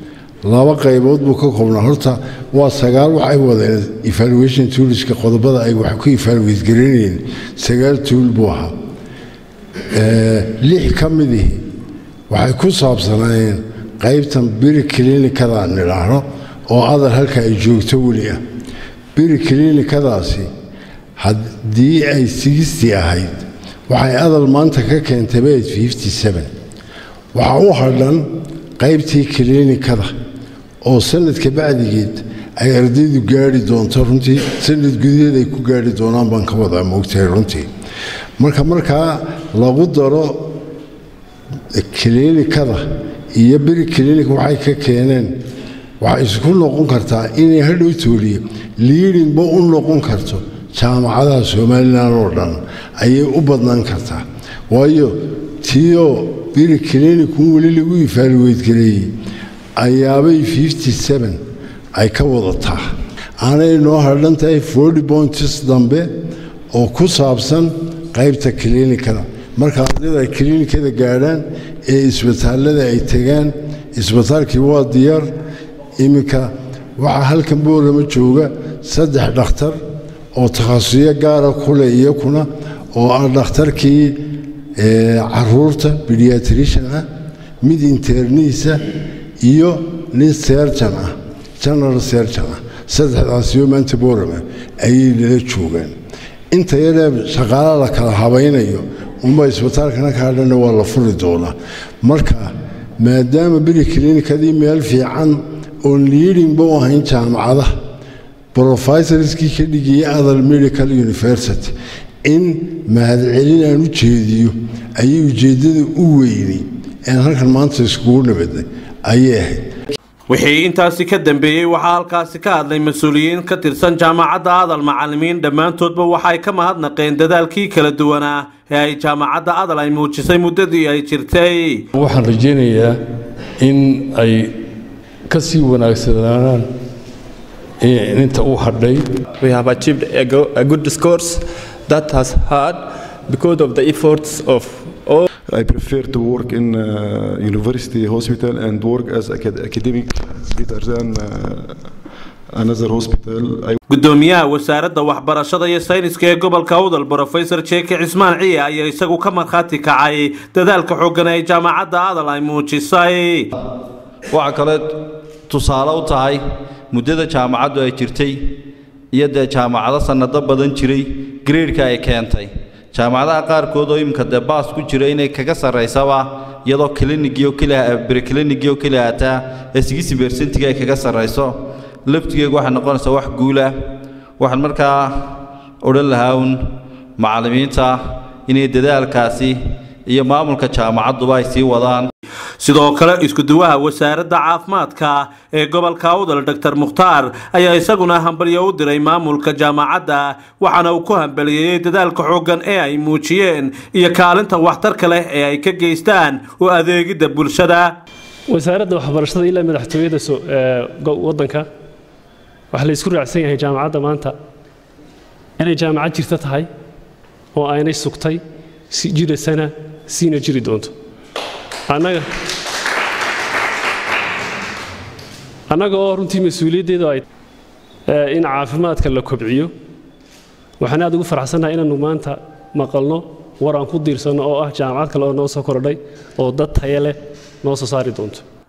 laba qaybood buu ka koobnaa horta waa sagaal waxay wadeen evaluation toolska qodobada ay wax ku evaluate garanayeen sagaal tool buu ahaa lix ka midii waxay ku saabsanaayeen qaybtan biri clinikada nidhaahno oo adal halka ay joogto weli ah. Biri clinikadaasi haddii ay sigisti ahayd waxay adal maanta ka keentay seven waxaa u hadhan qaybtii clinikada oo sanadka bacdigeed ay ardaydu gaari doonto runtii sanad gudaheed ay ku gaari doonaan baan ka wadaa moogtahay runtii marka markaa lagu daro klinikada iyo beri klinik waxay ka keeneen waxay isku noqon kartaa inay hadhow tooliye. Liidingba u noqon karto jaamacadaha somalilan oo dhan ayay u badnaan kartaa. Waayo tiioo beri klinikun weli lagu ifaalweydgareeyey ayaabay ay ka wadataa. Aanay noo hadhan tahay dambe oo ku saabsan qaybta klinikada marka ardayda ay klinikada gaadhaan ee isbitaallada ay tegaan isbitaalkii waa diyaar iminka waxaa halkan boorama jooga saddex dhakhtar oo takhasusiyo gaara kuleh iyakuna oo ah dhakhtarkii carruurta bediatrician ah mid interniisa iyo nin serjan ah general serjan ah. Saddexdaasiyo maanta boorama ayay nala joogaan inta yaree shaqaala la kala habaynayo unba isbitaalkana ka hadhana waa la furi doonaa marka maadaama beri klinikadii meel fiican oon liidingba u ahayn jaamacadaha brofesorskii ka dhigiyey adal medical university. In mahadcelin aan u jeediyo ayay ujeeddada u weynay aan halkan maanta iskugu nabadnay ayay ahayd wixii intaasi ka dambeeyey waxaa halkaasi ka hadlay mas'uuliyiin ka tirsan jaamacadda adal. Macalimiin dhammaantoodba waxay ka mahadnaqeen dadaalkii kala duwanaa ee ay jaamacadda adal ay muujisay muddadii ay jirtay. Waxaan rajaynayaa in ay ka sii wanaagsanaanaan inta u hadhay. We have achieved a, go, a good discourse that has had because of the efforts of I prefer to work in uh, university hospital and work as acad academic. Better than uh, another hospital. I gudoomiyaha wasaaradda waxbarashada iyo sayniska ee gobolka awdal brofesor jeke cismaan ciye ayaa isagu ka markhaati kacay dadaalka xooggan ee jaamacadda adal ay muujisay. Waxaa kale tusaale u tahay muddada jaamacaddu ay jirtay iyo dee jaamacado sannado badan jiray greedhka ay keentay jaamacadaha qaarkood oo iminka dee baas ku jira inay kaga sarraysaba iyadoo klinikio briklinikio keliya hataa ee sigisi bersentiga ay kaga sarrayso. Laftigeegu waxay noqonaysaa wax guula. Waxaan markaa odhan lahaa uun macallimiinta inay dadaalkaasi iyo maamulka jaamacadduba ay sii wadaan. Sidoo kale iskuduwaha wasaaradda caafimaadka ee gobolka awdal doctor mukhtaar ayaa isaguna hambalyo u diray maamulka jaamacadda waxaana uu ku hambaliyeeyey dadaalka xooggan ee ay muujiyeen iyo kaalinta waxtarka leh ee ay ka geystaan u adeegidda bulshada. Wasaaradda waxbarashada ilaa madaxtooyada waddanka waxaa la isku raacsan yahay jaamacadda maanta inay jaamacad jirta tahay oo aynay sugtay si jirasana siina jiri doonto. Annaga oo runtii mas'uuliyaddeedu ay in caafimaadka la kobciyo waxaan aad ugu farxsannahay inaannu maanta maqalno war aan ku diirsanno oo ah jaamacad kale oo noo soo kordhay oo dad taya leh noo soo saari doonto.